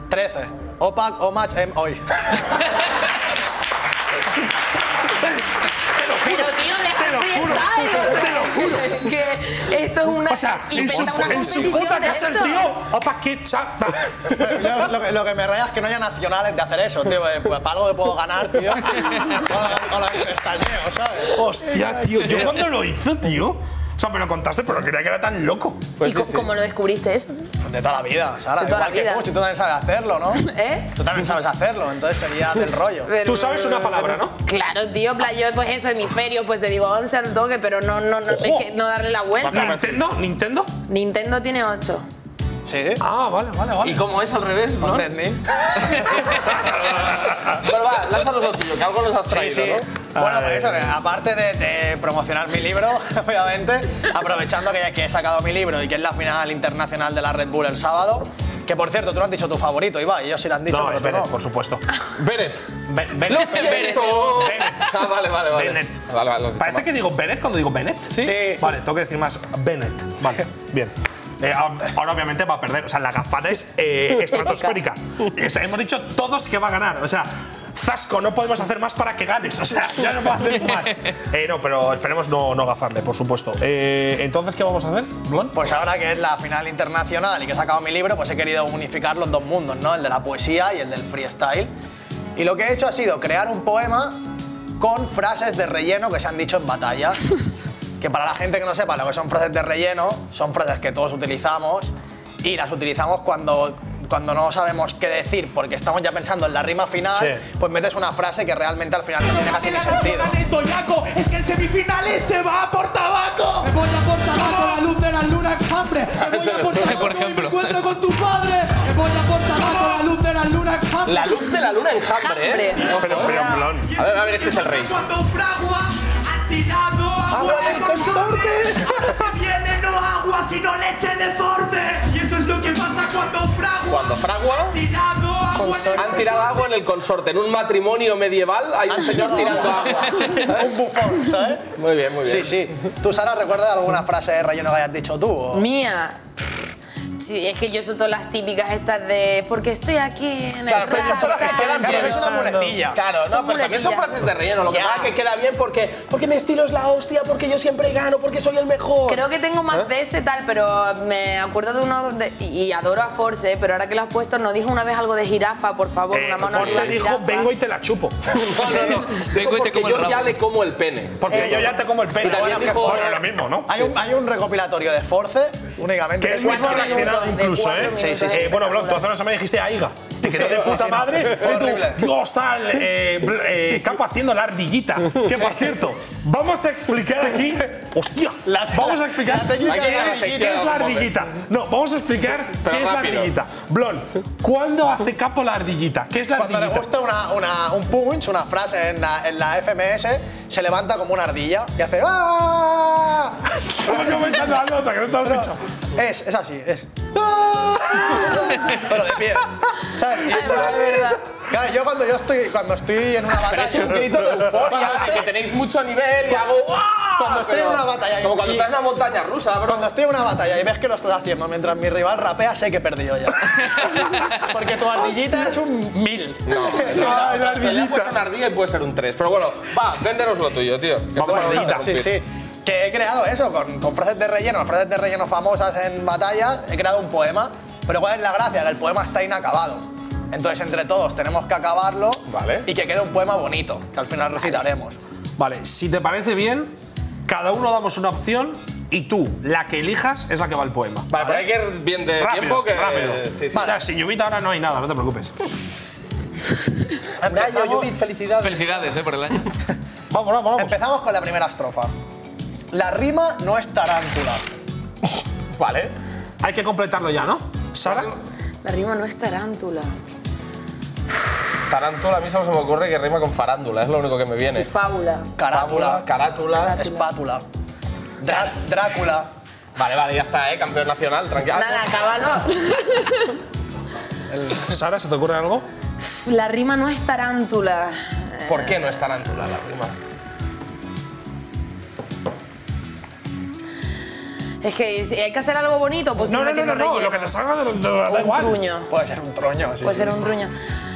13. Opac, Omach, Em, hoy. Pero tío, deja Te lo juro, freestyle, te lo juro. Que esto es una. O sea, en su, inventa una en su competición puta de casa el esto. tío. Opa, que chapa. Pero yo lo, que, lo que me raya es que no haya nacionales de hacer eso, tío. porque, Pues para algo que puedo ganar, tío. Con lo- Con lo del pestañeo, ¿sabes? Hostia, tío. Yo cuando lo hizo, tío. O sea, me lo contaste, pero creía que era tan loco. Pues ¿Y sí, co- sí. cómo lo descubriste eso? De toda la vida, Sara. De toda la Igual que vida. tú, si tú también sabes hacerlo, ¿no? ¿Eh? Tú también sabes hacerlo, entonces sería del rollo. Pero- pues, Tú sabes una palabra, ¿no? Claro, tío, pla- yo pues eso, hemisferio, pues te digo 11 al toque, pero no, no, no, Ojo. es que no darle la vuelta. Nintendo, Nintendo. Nintendo tiene 8. Sí. Ah, vale, vale, ¿Y vale. cómo es al revés, no? ¿Entendí? Pero va, lánzanos lo tuyo, que algo nos has Sí, traído, sí. ¿no? Bueno, pues eso, que aparte de, de promocionar mi libro, obviamente, aprovechando que, ya- que he sacado mi libro y que es la final internacional de la Red Bull el sábado, que por cierto, tú no has dicho tu favorito, Ibai, ellos sí lo han dicho, No, pero es tú Bennett, no. por supuesto. Bennett. Be- ¡Lo Bennett. siento! Ah, vale, vale, vale. Bennett. Vale, vale, lo has dicho Parece mal. que digo Bennett cuando digo Bennett. Sí. Sí. Vale, tengo que decir más Bennett. Vale, bien. Eh, ahora ahora obviamente va a perder. O sea, la gafada es eh, estratosférica. O sea, hemos dicho todos que va a ganar. O sea, Zasco, no podemos hacer más para que ganes. O sea, ya no puedo hacer más. Eh, no, pero esperemos no, no gafarle, por supuesto. Eh, Entonces, ¿qué vamos a hacer? Blon? Pues ahora que es la final internacional y que he sacado mi libro, pues he querido unificar los dos mundos, ¿no? El de la poesía y el del freestyle. Y lo que he hecho ha sido crear un poema con frases de relleno que se han dicho en batallas. que para la gente que no sepa lo que son frases de relleno, son frases que todos utilizamos y las utilizamos cuando, cuando no sabemos qué decir porque estamos ya pensando en la rima final, Sí. pues metes una frase que realmente al final no tiene casi ni sentido. Es que en semifinales se va por tabaco. Me voy a por tabaco a la luz de la luna enjambre. Me voy a por tabaco Por y ejemplo. me encuentro con tu padre. Me voy a por tabaco a la luz de la luna enjambre. La luz de la luna enjambre, ¿eh? Pero, pero, Blon. A ver, a ver, este es el rey. Cuando fragua, ha tirado agua ¡Háblame, del consorte! consorte. Viene no agua, sino leche de sorte. Y eso es lo que pasa cuando fragua. Cuando fragua, Tirado agua del han tirado agua en el consorte. En un matrimonio medieval hay un Ah, señor tirando agua. un bufón, ¿sabes? Muy bien, muy bien. Sí, sí. ¿Tú, Sara, recuerdas alguna frase de relleno que hayas dicho tú? o? Mía. Sí, es que yo soy todas las típicas estas de porque estoy aquí en el Claro, pero estas son las rap". que quedan Claro, bien. es una muletilla. Claro, no, Son pero también son muletillas. frases de relleno. Lo que Ya. pasa es que queda bien porque, porque mi estilo es la hostia, porque yo siempre gano, porque soy el mejor. Creo que tengo ¿Eh? más de ese tal, pero me acuerdo de uno de- y adoro a Force, eh, pero ahora que lo has puesto, no dijo una vez algo de jirafa, por favor, Eh, una mano Eh, Jorge arriba. dijo, jirafa. vengo y te la chupo. no, no. Dijo porque como el yo ya rabo. le como el pene. Porque Eh, yo ya te como el pelo. Y también dijo- bueno, lo mismo, ¿no? Hay, un, hay un recopilatorio de Force únicamente. Que es muy relacionado incluso, ¿eh? Sí, sí, sí. Eh, bueno, Blon, tú hace una semana dijiste aiga. Te quedó de Sí, puta sí, madre. fue Fue tú, horrible. Dios, está el, eh, bl- eh, Capo haciendo la ardillita. Que por cierto, vamos a explicar aquí. ¡Hostia! vamos a explicar la técnica qué de la es- ardillita. qué es la Vamos, ardillita. No, vamos a explicar Pero qué es la rápido. ardillita. Blon, ¿cuándo hace Capo la ardillita? ¿Qué es la Cuando le ardillita? gusta una, una- un punch, una frase en la, en la FMS, se levanta como una ardilla y hace ¡Ah! Estamos comentando la nota, que no te lo has dicho. Es, es así, es. ¡Ah! Pero de pie. ¿sabes? Eso es verdad. Claro, yo cuando yo estoy, cuando estoy en una Pero batalla. es un grito de euforia, Cuando que estoy- tenéis mucho nivel y hago ¡guau! Cuando estoy en Pero- una batalla. Como cuando y- estás en una montaña rusa, bro. Cuando estoy en una batalla y ves que lo estás haciendo mientras mi rival rapea, sé que he perdido ya. Porque tu ardillita es un mil. No, no, no, no, puede ser una ardilla y puede ser un 3. Pero bueno, va, véndenos lo tuyo, tío. que Vamos te a van ardillita. Sí, interrumpir. sí. Que he creado eso, con, con frases de relleno, frases de relleno famosas en batallas, he creado un poema. Pero ¿cuál es la gracia? Que el poema está inacabado. Entonces, entre todos tenemos que acabarlo y que quede un poema bonito, que al final recitaremos. Vale, si te parece bien, cada uno damos una opción y tú, la que elijas, es la que va al poema. Vale, pero hay que ir bien de rápido, tiempo eh, que. rápido. Sí, sí. Vale, sin lluvita ahora no hay nada, no te preocupes. Empezamos- felicidades. Felicidades, eh, por el año. Vamos, vamos, vamos. Empezamos con la primera estrofa. La rima no es tarántula. Vale. Hay que completarlo ya, ¿no? Sara. La rima no es tarántula. Tarántula, a mí solo se me ocurre que rima con farándula, es lo único que me Y viene. fábula. Carátula. Fábula, Carátula. Espátula. Drá- Drácula. Vale, vale, ya está, eh, campeón nacional, tranquilo. Nada, acábalo. Sara, ¿se te ocurre algo? La rima no es tarántula. ¿Por qué no es tarántula la rima? Es que si hay que hacer algo bonito, pues no, no, siempre no, no, tiene no, relleno. lo que te salga de, de, da O un igual. truño. Puede ser un truño, sí. Puede sí. ser un ruño.